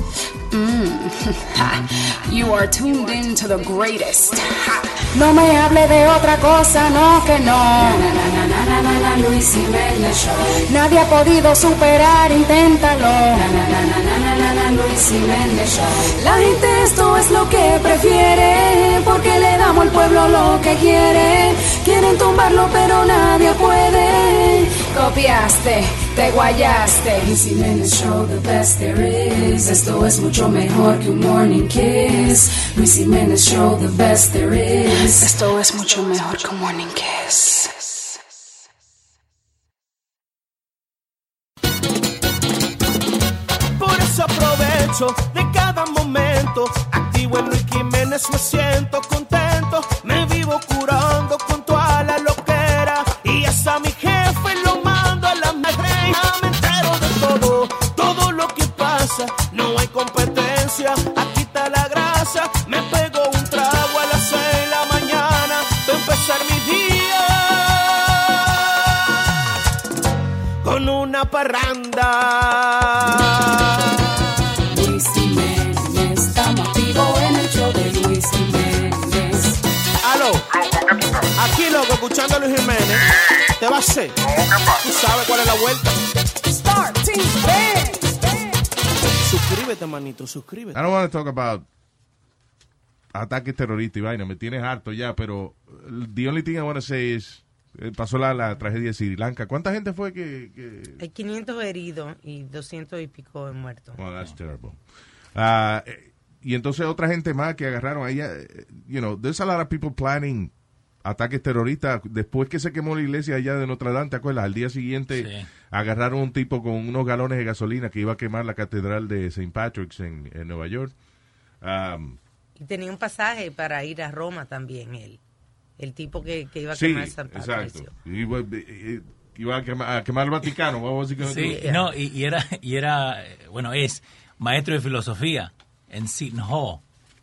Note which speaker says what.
Speaker 1: You are tuned in to the greatest. Ha. No me hable de otra cosa, no que no. Luis Jiménez Show. Nadie ha podido superar, inténtalo. Luis Jiménez Show. La gente esto es lo que prefiere, porque le damos al pueblo lo que quiere. Quieren tumbarlo, pero nadie puede. Copiaste, te guayaste. Luis Jiménez Show, the best there is. Esto es mucho mejor que un morning kiss. Luis Jiménez Show, the best there is. Esto es mucho mejor que un morning kiss.
Speaker 2: Por eso aprovecho de cada momento. Activo en Luis Jiménez, me siento contento. Me vivo curando con toda la loquera. Y hasta mi jefe lo mando a la madre. Ya me entero de todo, todo lo que pasa. No hay competencia, aquí está la grasa. Me pego un trago a las seis de la mañana. Para empezar mi día con una parranda.
Speaker 1: Luis Jiménez, estamos activo en el show de Luis Jiménez.
Speaker 2: Aló, aquí loco, escuchando a Luis Jiménez. Te va a hacer. Tú sabes cuál es la vuelta. Suscríbete, manito, suscríbete.
Speaker 3: I don't want to talk about ataques terroristas y vaina. Me tienes harto ya, pero the only thing I want to say is eh, pasó la, la tragedia de Sri Lanka. ¿Cuánta gente fue que...? que-
Speaker 4: Hay 500 heridos y 200 y pico muertos.
Speaker 3: Well, that's terrible. Ah, eh, y entonces otra gente más que agarraron ahí, eh, you know, there's a lot of people planning ataques terroristas. Después que se quemó la iglesia allá de Notre Dame, ¿te acuerdas? Al día siguiente
Speaker 5: Sí.
Speaker 3: agarraron un tipo con unos galones de gasolina que iba a quemar la catedral de St. Patrick's en, en Nueva York. Um,
Speaker 4: Y tenía un pasaje para ir a Roma también él. El tipo que, que iba a
Speaker 3: Sí,
Speaker 4: quemar San Patricio.
Speaker 3: exacto. Iba, eh, iba a, quemar, a quemar el Vaticano. what was he gonna
Speaker 5: Sí, eh,
Speaker 3: do?
Speaker 5: no, y, y era, y era, eh, bueno, es maestro de filosofía en Seton Hall.